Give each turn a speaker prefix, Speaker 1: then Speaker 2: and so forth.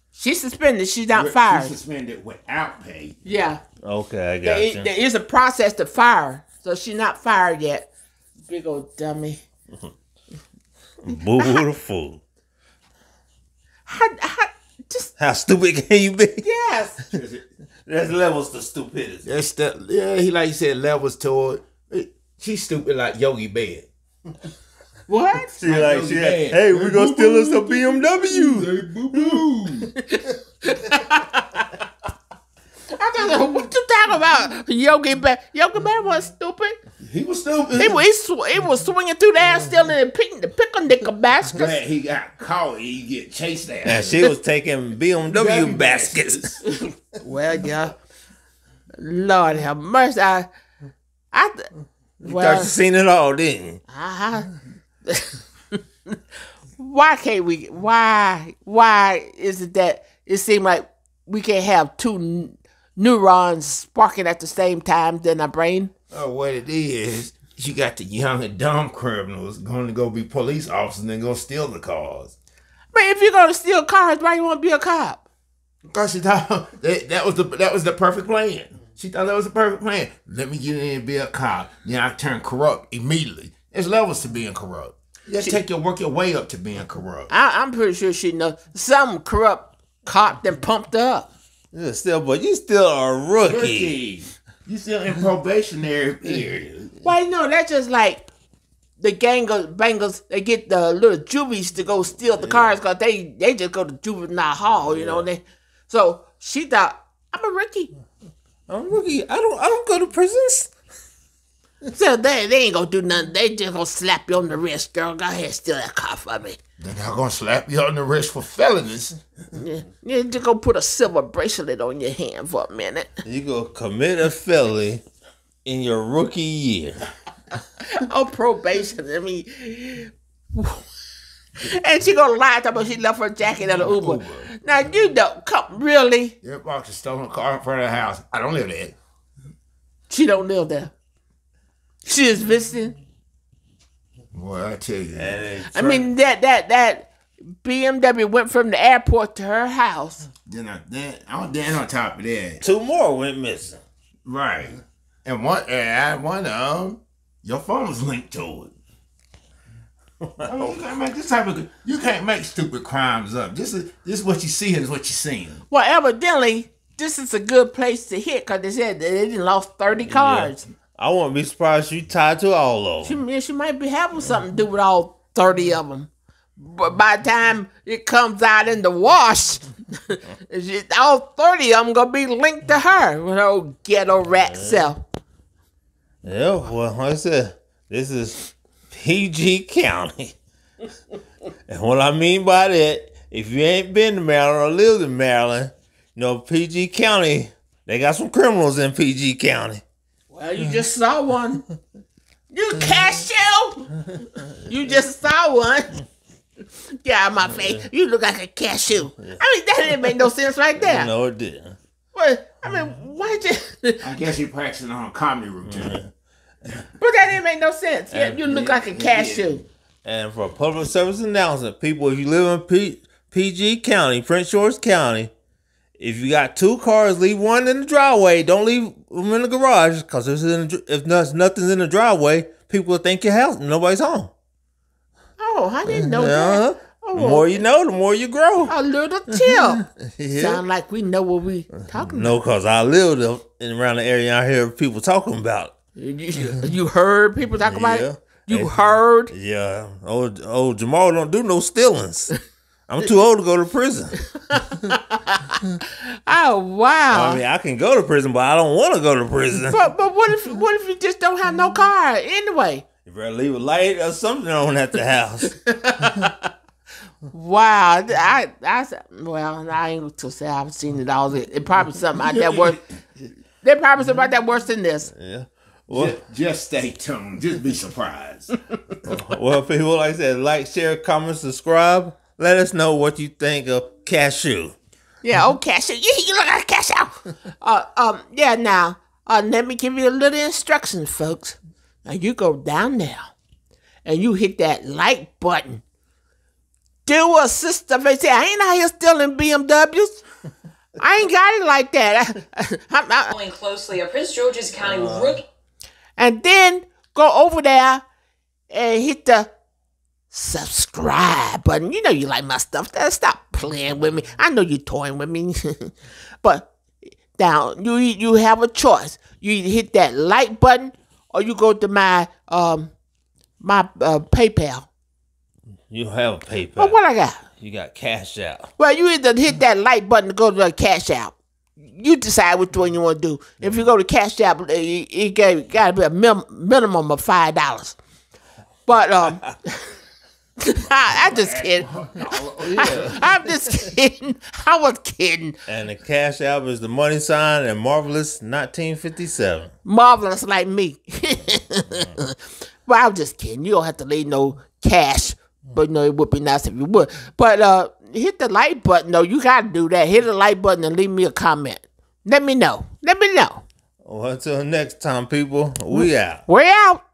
Speaker 1: She's suspended. She's not
Speaker 2: She's
Speaker 1: fired.
Speaker 2: suspended without pay.
Speaker 1: Yeah,
Speaker 3: Okay, I got
Speaker 1: there,
Speaker 3: you.
Speaker 1: there is a process to fire, so she's not fired yet. Big old dummy.
Speaker 3: Boo hoo the fool.
Speaker 1: How, how, just
Speaker 3: How stupid can you be?
Speaker 1: yes.
Speaker 3: There's levels to stupidity.
Speaker 2: That's the yeah. He like he said levels to it. She's stupid like Yogi Bear.
Speaker 1: What?
Speaker 3: She like, she like, hey, we gonna steal us a BMW.
Speaker 1: I don't know what you talking about. Yogi Bear. Yogi Bear was stupid.
Speaker 2: He was stupid.
Speaker 1: He, was- he, sw- he was swinging through the air, stealing the pick on the pickle baskets.
Speaker 2: Glad he got caught. He get chased
Speaker 3: And she was taking BMW baskets.
Speaker 1: Well, yeah. Lord have mercy. I, I, th-
Speaker 3: Thought
Speaker 1: well,
Speaker 3: you seen it all, didn't you?
Speaker 1: I, why can't we? Why? Why is it that it seems like we can't have two n- neurons sparking at the same time in our brain?
Speaker 2: Oh, what it is? You got the young and dumb criminals going to go be police officers and then go steal the cars.
Speaker 1: Man, if you're gonna steal cars, why you want to be a cop?
Speaker 2: Because she thought that, that was the that was the perfect plan. She thought that was the perfect plan. Let me get in and be a cop. Then I turn corrupt immediately. There's levels to being corrupt. You just take your work your way up to being corrupt.
Speaker 1: I, I'm pretty sure she knows some corrupt cop that pumped up.
Speaker 3: Yeah, still, but you still a rookie.
Speaker 2: Rookie, you still in probationary period.
Speaker 1: Why no? That's just like the gang of bangers. They get the little juvies to go steal the cars because they they just go to juvenile hall, you know. They so she thought I'm a rookie.
Speaker 3: I'm a rookie. I don't. I don't go to prisons.
Speaker 1: So they they ain't gonna do nothing. They just gonna slap you on the wrist, girl. Go ahead, steal that car for me.
Speaker 2: They're not gonna slap you on the wrist for felonies.
Speaker 1: Yeah, yeah just go put a silver bracelet on your hand for a minute.
Speaker 3: You gonna commit a felony in your rookie year.
Speaker 1: on oh, probation. I mean, and she gonna lie to me. She left her jacket at an Uber. Now you don't come really.
Speaker 2: Your box a stolen car in front of the house. I don't live there.
Speaker 1: She don't live there. She is visiting.
Speaker 2: Boy, I tell you.
Speaker 1: I mean that that that BMW went from the airport to her house.
Speaker 2: Then, I, then, oh, then on top of that,
Speaker 3: Two more went missing.
Speaker 2: right? And one, and one of them, your phone was linked to it. I mean, oh, you can't make this type of. You can't make stupid crimes up. This is this is what you see is what you're seeing.
Speaker 1: Well, evidently this is a good place to hit because they said they didn't lost thirty cars.
Speaker 3: I wouldn't be surprised she tied to all of them.
Speaker 1: yeah, she might be having something to do with all 30 of them. But by the time it comes out in the wash, she- all 30 of them going to be linked to her with her old ghetto rat self.
Speaker 3: Yeah, well, like I said, this is PG County. and what I mean by that, if you ain't been to Maryland or lived in Maryland, you know, PG County, they got some criminals in PG County.
Speaker 1: Well, you just saw one. You cashew! You just saw one. Get out of my face. You look like a cashew. I mean, that didn't make no sense right there.
Speaker 3: No, it didn't.
Speaker 1: What? I mean, why did you...
Speaker 2: I guess you're practicing on a comedy routine.
Speaker 1: But that didn't make no sense. Yeah, you look like a cashew.
Speaker 3: And for a public service announcement, people, if you live in P- PG County, Prince George County, if you got two cars, leave one in the driveway. Don't leave them in the garage because if, it's in the, if nothing's in the driveway, people will think your house nobody's home.
Speaker 1: Oh, I didn't know
Speaker 3: Yeah.
Speaker 1: that. Uh-huh. Oh,
Speaker 3: The more you know, the more you grow.
Speaker 1: A little chill.
Speaker 3: Yeah.
Speaker 1: Sound like we know what we talking
Speaker 3: No, because I lived up in around the area I hear people talking about.
Speaker 1: about. You, you heard people talk about it? You heard?
Speaker 3: Yeah, old old Jamal don't do no stealings. I'm too old to go to prison.
Speaker 1: Oh wow!
Speaker 3: I mean, I can go to prison, but I don't want to go to prison.
Speaker 1: but but what if what if you just don't have no car anyway?
Speaker 3: You better leave a light or something on at the house.
Speaker 1: Wow, I I s- well I ain't to say I've seen it all. It, it probably something out there worse. There probably something out there worse than this.
Speaker 3: Yeah. Well,
Speaker 2: Just, just stay tuned. Just be surprised.
Speaker 3: well, people, like I said, like, share, comment, subscribe. Let us know what you think of Cashew.
Speaker 1: Yeah, oh Cashew, out. You, you look like Cashew. uh, um, yeah. Now, uh, let me give you a little instruction, folks. Now you go down there, and you hit that like button. Do a sister face. Say, I ain't out here stealing BMWs. I ain't got it like that. I'm- I-
Speaker 4: Following closely, a Prince George's County rookie
Speaker 1: and then go over there and hit the subscribe button. You know you like my stuff. Stop playing with me. I know you're toying with me, but now you you have a choice. You hit that like button or you go to my um my uh, PayPal.
Speaker 3: You have a PayPal.
Speaker 1: Well, what I got?
Speaker 3: You got Cash Out.
Speaker 1: Well, you either hit that like button to go to the Cash App. You decide which one you want to do. If you go to Cash App, it, it got, to be a min- minimum of five dollars. But um, I, I'm just kidding. I, am just kidding. I was kidding.
Speaker 3: And the Cash App is the money sign and Marvelous 1957.
Speaker 1: Marvelous like me. but I'm just kidding. You don't have to leave no cash. But you no, it would be nice if you would. But uh, hit the like button though. You gotta do that. Hit the like button and leave me a comment. Let me know. Let me know.
Speaker 3: Well, until next time, people, we out.
Speaker 1: We're out.